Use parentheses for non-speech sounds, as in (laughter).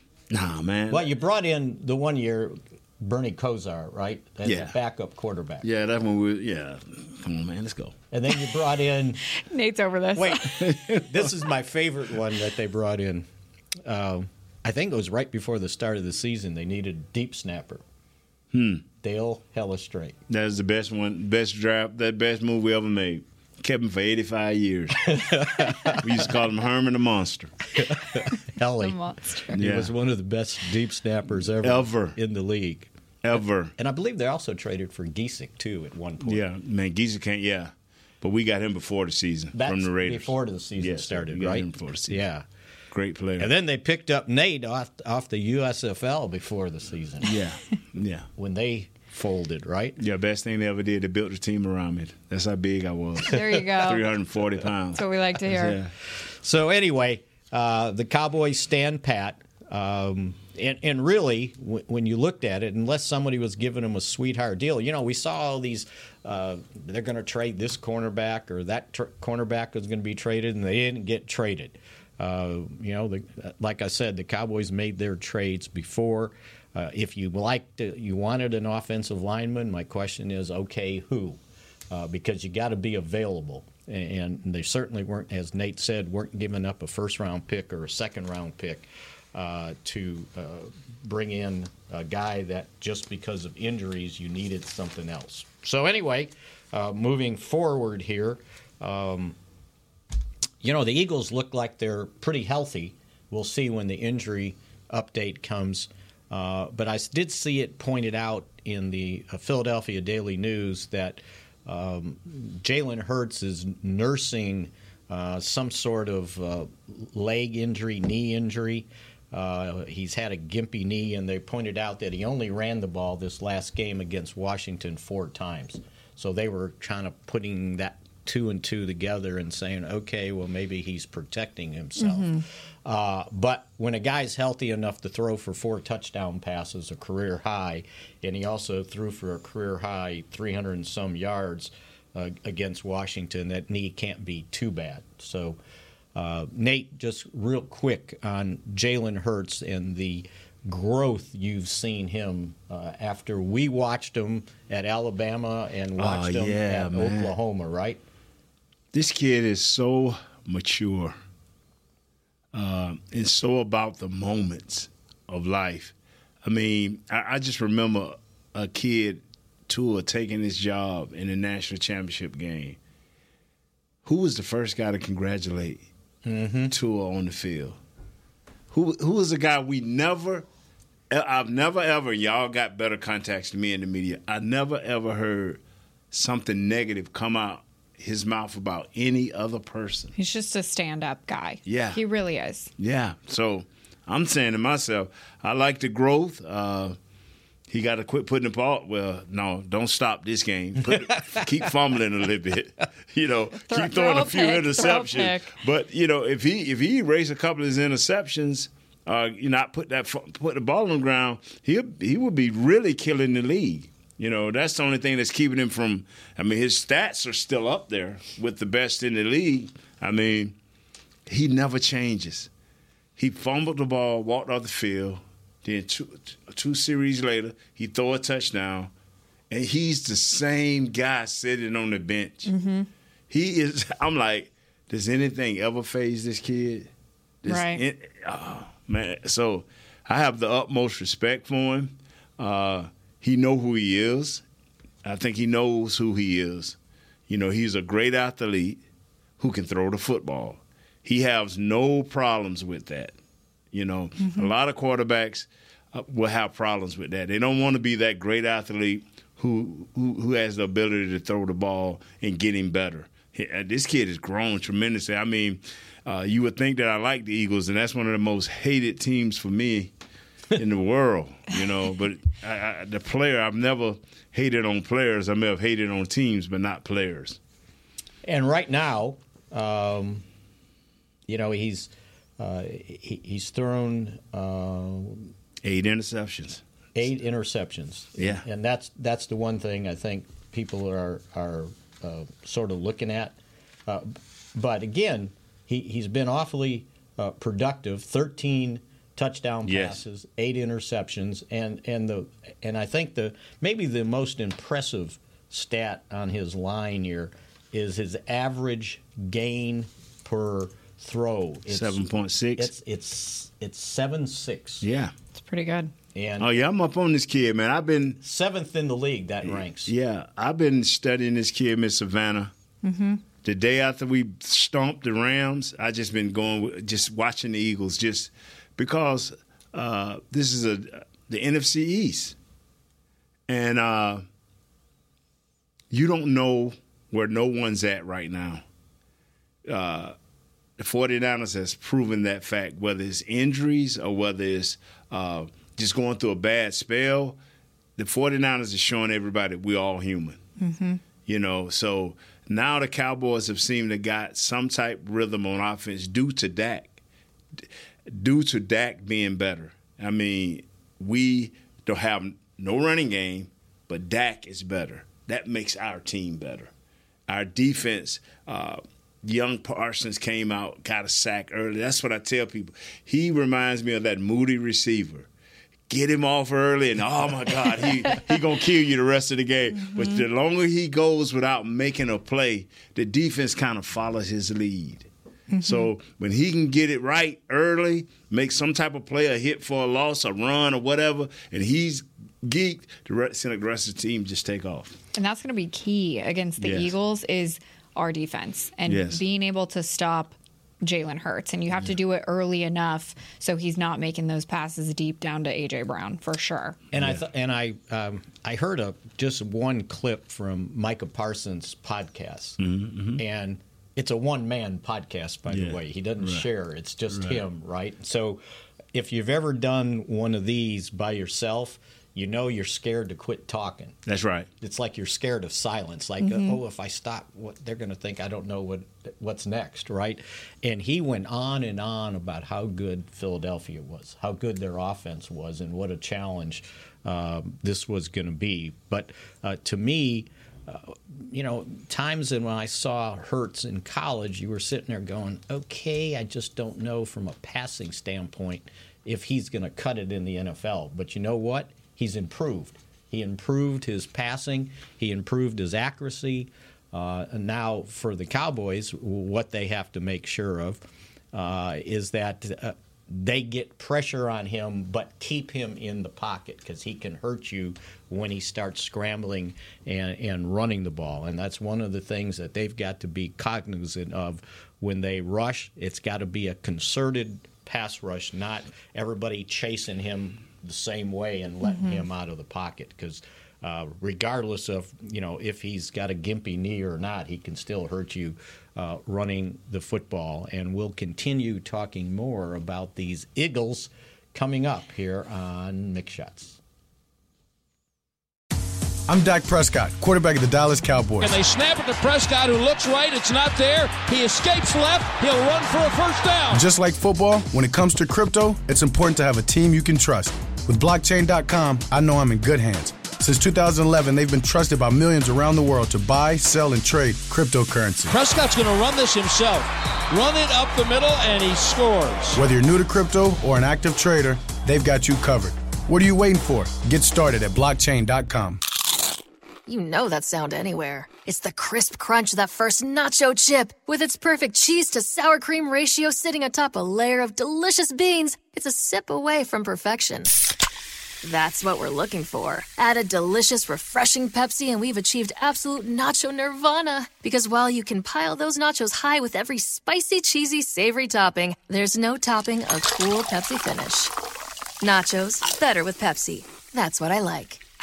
Nah, man. Well, you brought in the one year Bernie Kosar, right? As Yeah. a backup quarterback. Yeah, that one we. Yeah, come on, man, let's go. And then you brought in. (laughs) Nate's over this. Wait, this is my favorite one that they brought in. Um, I think it was right before the start of the season. They needed a deep snapper. Hmm. Dale Hellestrae. That's the best one, best draft, that best move we ever made. Kept him for 85 years. (laughs) we used to call him Herman the Monster. (laughs) the Helly. monster. He Yeah. was one of the best deep snappers ever, Ever. in the league. Ever. And I believe they also traded for Giesick, too, at one point. Yeah, man, Geezer can't, yeah. But we got him before the season That's from the Raiders. before the season Yes, started, we got right? him before the season. Yeah. Great player. And then they picked up Nate off, off the USFL before the season yeah, yeah. (laughs) when they folded, right? Yeah, best thing they ever did, they built a team around me. That's how big I was. (laughs) There you go. 340 pounds. That's what we like to hear. Yeah. So anyway, uh, the Cowboys stand pat, um, and and really, w- when you looked at it, unless somebody was giving them a sweetheart deal, you know, we saw all these. Uh, they're going to trade this cornerback or that tr- cornerback was going to be traded, and they didn't get traded. Uh, you know, the, like I said, the Cowboys made their trades before. Uh, if you liked, it, you wanted an offensive lineman. My question is, okay, who? uh, because you got to be available. And they certainly weren't, as Nate said, weren't giving up a first round pick or a second round pick uh, to uh, bring in a guy that just because of injuries you needed something else. So anyway, uh, moving forward here, um, you know the Eagles look like they're pretty healthy. We'll see when the injury update comes. Uh, but I did see it pointed out in the uh, Philadelphia Daily News that um, Jalen Hurts is nursing uh, some sort of uh, leg injury, knee injury. Uh, he's had a gimpy knee, and they pointed out that he only ran the ball this last game against Washington four times. So they were kind of putting that two and two together and saying, okay, well, maybe he's protecting himself. Uh, but when a guy's healthy enough to throw for four touchdown passes, a career high, and he also threw for a career high 300 and some yards uh, against Washington, that knee can't be too bad. So, uh, Nate, just real quick on Jalen Hurts and the growth you've seen him uh, after we watched him at Alabama and watched him yeah, at man. Oklahoma, right? This kid is so mature. Uh, it's so about the moments of life. I mean, I, I just remember a kid, Tua, taking his job in the national championship game. Who was the first guy to congratulate Tua on the field? Who who was the guy we never I've never ever y'all got better contacts than me in the media. I never ever heard something negative come out his mouth about any other person. He's just a stand up guy. Yeah. He really is. Yeah. So I'm saying to myself, I like the growth. Uh, he got to quit putting the ball. Well, no, don't stop this game. Put, (laughs) keep fumbling a little bit. (laughs) You know, Throw- keep throwing a a few pick, throw interceptions. But you know, if he if he erased a couple of his interceptions, uh, you not put that put the ball on the ground, he he would be really killing the league. You know, that's the only thing that's keeping him from. I mean, his stats are still up there with the best in the league. I mean, he never changes. He fumbled the ball, walked off the field. Then two, two series later, he throw a touchdown, and he's the same guy sitting on the bench. He is. (laughs) I'm like, does anything ever phase this kid? Does Right. it- oh, man. So I have the utmost respect for him. Uh, he know who he is. I think he knows who he is. You know, he's a great athlete who can throw the football. He has no problems with that. You know, a lot of quarterbacks uh, will have problems with that. They don't want to be that great athlete who who, who has the ability to throw the ball and get him better. Uh, This kid has grown tremendously. I mean, uh, you would think that I like the Eagles, and that's one of the most hated teams for me in the world. You know, but I, I, the player I've never hated on players. I may have hated on teams, but not players. And right now, um, you know, he's uh, he, he's thrown uh, Eight interceptions. eight interceptions. Yeah. and that's that's the one thing I think people are are uh, sort of looking at. Uh, but again, he he's been awfully uh, productive. Thirteen touchdown Yes. passes, eight interceptions, and and the and I think the maybe the most impressive stat on his line here is his average gain per throw. It's, 7.6. It's it's it's seven six. Yeah. It's pretty good. And Oh yeah, I'm up on this kid, man. I've been seventh in the league that ranks. yeah, I've been studying this kid, Miss Savannah. Mm-hmm. The day after we stomped the Rams, I just been going, just watching the Eagles, just because uh, this is a the NFC East, and uh, you don't know where no one's at right now. Uh, the 49ers has proven that fact, whether it's injuries or whether it's uh, just going through a bad spell. The 49ers is showing everybody we're all human. You know, so now the Cowboys have seemed to got some type rhythm on offense due to Dak. Due to Dak being better. I mean, we don't have no running game, but Dak is better. That makes our team better. Our defense, uh, young Parsons came out, got a sack early. That's what I tell people. He reminds me of that Moody receiver. Get him off early, and oh my God, he (laughs) he gonna kill you the rest of the game. But the longer he goes without making a play, the defense kind of follows his lead. So mm-hmm. when he can get it right early, make some type of play, a hit for a loss, a run, or whatever, and he's geeked, the rest, the rest of the team just take off. And that's going to be key against the Yes. Eagles is our defense and Yes. being able to stop Jalen Hurts. And you have to do it early enough so he's not making those passes deep down to AJ Brown for sure. And I th- and I um, I heard a just one clip from Micah Parsons' podcast, mm-hmm, mm-hmm. and it's a one man podcast, by Yeah. the way. He doesn't Right. share; it's just him, right? So, if you've ever done one of these by yourself, you know you're scared to quit talking. That's right. It's like you're scared of silence. Like, oh, if I stop, what they're going to think I don't know what what's next, right? And he went on and on about how good Philadelphia was, how good their offense was, and what a challenge um, this was going to be. But uh, to me, you know, times when I saw Hurts in college, you were sitting there going, okay, I just don't know from a passing standpoint if he's going to cut it in the NFL. But you know what? He's improved. He improved his passing. He improved his accuracy. Uh, and now for the Cowboys, what they have to make sure of uh, is that uh, they get pressure on him, but keep him in the pocket because he can hurt you when he starts scrambling and, and running the ball. And that's one of the things that they've got to be cognizant of when they rush. It's got to be a concerted pass rush, not everybody chasing him the same way and letting mm-hmm. him out of the pocket because uh, regardless of you know if he's got a gimpy knee or not, he can still hurt you uh, running the football. And we'll continue talking more about these Eagles coming up here on Mick Shots. I'm Dak Prescott, quarterback of the Dallas Cowboys. And they snap it to Prescott, who looks right. It's not there. He escapes left. He'll run for a first down. Just like football, when it comes to crypto, it's important to have a team you can trust. With blockchain.com, I know I'm in good hands. Since 2011, they've been trusted by millions around the world to buy, sell, and trade cryptocurrency. Prescott's going to run this himself. Run it up the middle, and he scores. Whether you're new to crypto or an active trader, they've got you covered. What are you waiting for? Get started at blockchain.com. You know that sound anywhere. It's the crisp crunch of that first nacho chip. With its perfect cheese to sour cream ratio sitting atop a layer of delicious beans, it's a sip away from perfection. That's what we're looking for. Add a delicious, refreshing Pepsi, and we've achieved absolute nacho nirvana. Because while you can pile those nachos high with every spicy, cheesy, savory topping, there's no topping a cool Pepsi finish. Nachos, better with Pepsi. That's what I like.